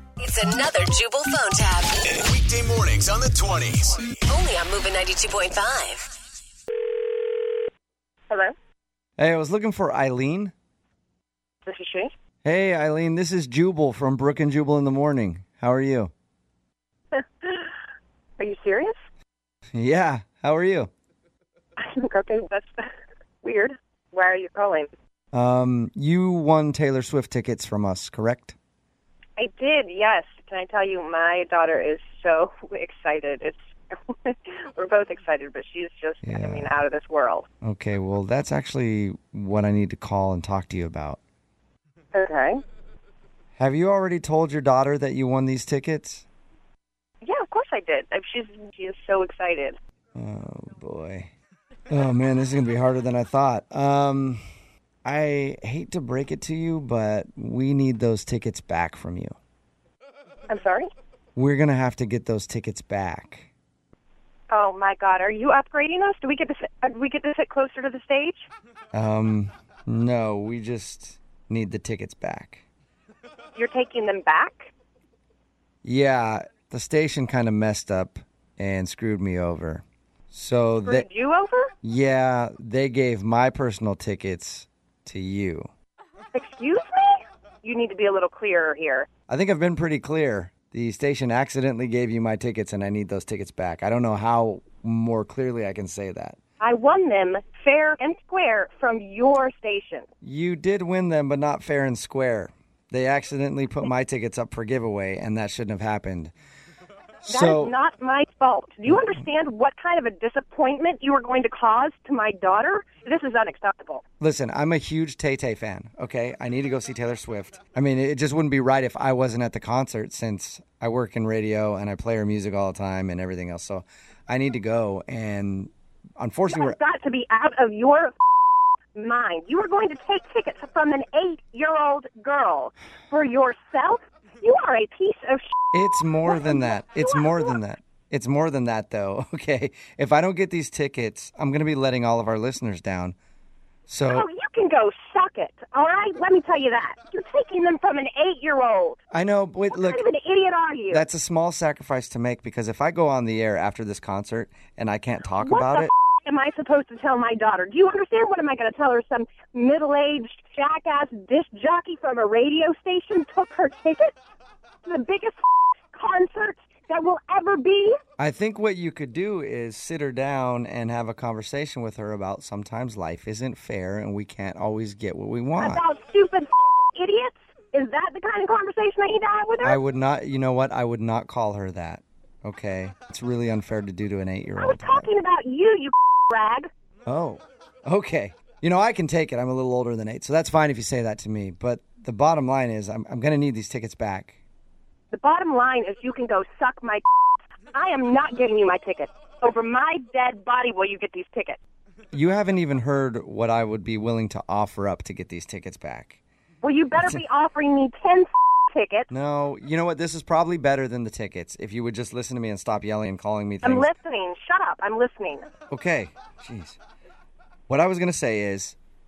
It's another Jubal phone tab. Weekday mornings on the 20s. Only on Moving 92.5. Hello, Hey, I was looking for Eileen. this is she. Hey, Eileen, this is Jubal from Brook and Jubal in the Morning. How are you? Are you serious? Yeah, how are you? okay, that's weird. Why are you calling? Um, you won Taylor Swift tickets from us, correct? I did, yes. Can I tell you, my daughter is so excited. It's we're both excited, but she's just, I Yeah. mean, out of this world. Okay, well, that's actually what I need to call and talk to you about. Okay. Have you already told your daughter that you won these tickets? Yeah, of course I did. I- She's she is so excited. Oh boy. Oh man, this is gonna be harder than I thought. Um, I hate to break it to you, but we need those tickets back from you. I'm sorry. We're gonna have to get those tickets back. Oh my God, are you upgrading us? Do we get to sit, uh, we get to sit closer to the stage? Um, no, we just need the tickets back. You're taking them back? Yeah, the station kind of messed up and screwed me over. So Screwed that you over? yeah, they gave my personal tickets to you. Excuse me. You need to be a little clearer here. I think I've been pretty clear. The station accidentally gave you my tickets and I need those tickets back. I don't know how more clearly I can say that. I won them fair and square from your station. You did win them, but not fair and square. They accidentally put my tickets up for giveaway and that shouldn't have happened. That is so not my fault. Do you understand what kind of a disappointment you are going to cause to my daughter? This is unacceptable. Listen, I'm a huge Tay Tay fan, okay? I need to go see Taylor Swift. I mean, it just wouldn't be right if I wasn't at the concert since I work in radio and I play her music all the time and everything else. So I need to go. And unfortunately, You've got to be out of your mind. You are going to take tickets from an eight-year-old girl for yourself. You are a piece of. Sh- we're, it's more than that. It's more than that. It's more than that, though, okay? If I don't get these tickets, I'm going to be letting all of our listeners down. oh, So you can go suck it. All right, let me tell you that. You're taking them from an eight-year-old. I know, but wait, What look. kind of an idiot are you? That's a small sacrifice to make because if I go on the air after this concert and I can't talk What about the it, f- am I supposed to tell my daughter? Do you understand? What am I going to tell her? Some middle-aged jackass disc jockey from a radio station took her tickets to the biggest f- concert that will ever be. I think what you could do is sit her down and have a conversation with her about sometimes life isn't fair and we can't always get what we want. About stupid f- idiots. Is that the kind of conversation I need to have with her? I would not, you know what? I would not call her that. Okay. It's really unfair to do to an eight year I was old. talking about you, you f- rag. Oh, okay. You know, I can take it. I'm a little older than eight, so that's fine if you say that to me. But the bottom line is, I'm, I'm going to need these tickets back. The bottom line is you can go suck my. f- I am not giving you my ticket. Over my dead body will you get these tickets. You haven't even heard what I would be willing to offer up to get these tickets back. Well, you better be offering me ten f- tickets. No, you know what? This is probably better than the tickets. If you would just listen to me and stop yelling and calling me things. I'm listening. Shut up. I'm listening. okay, jeez. What I was gonna say is,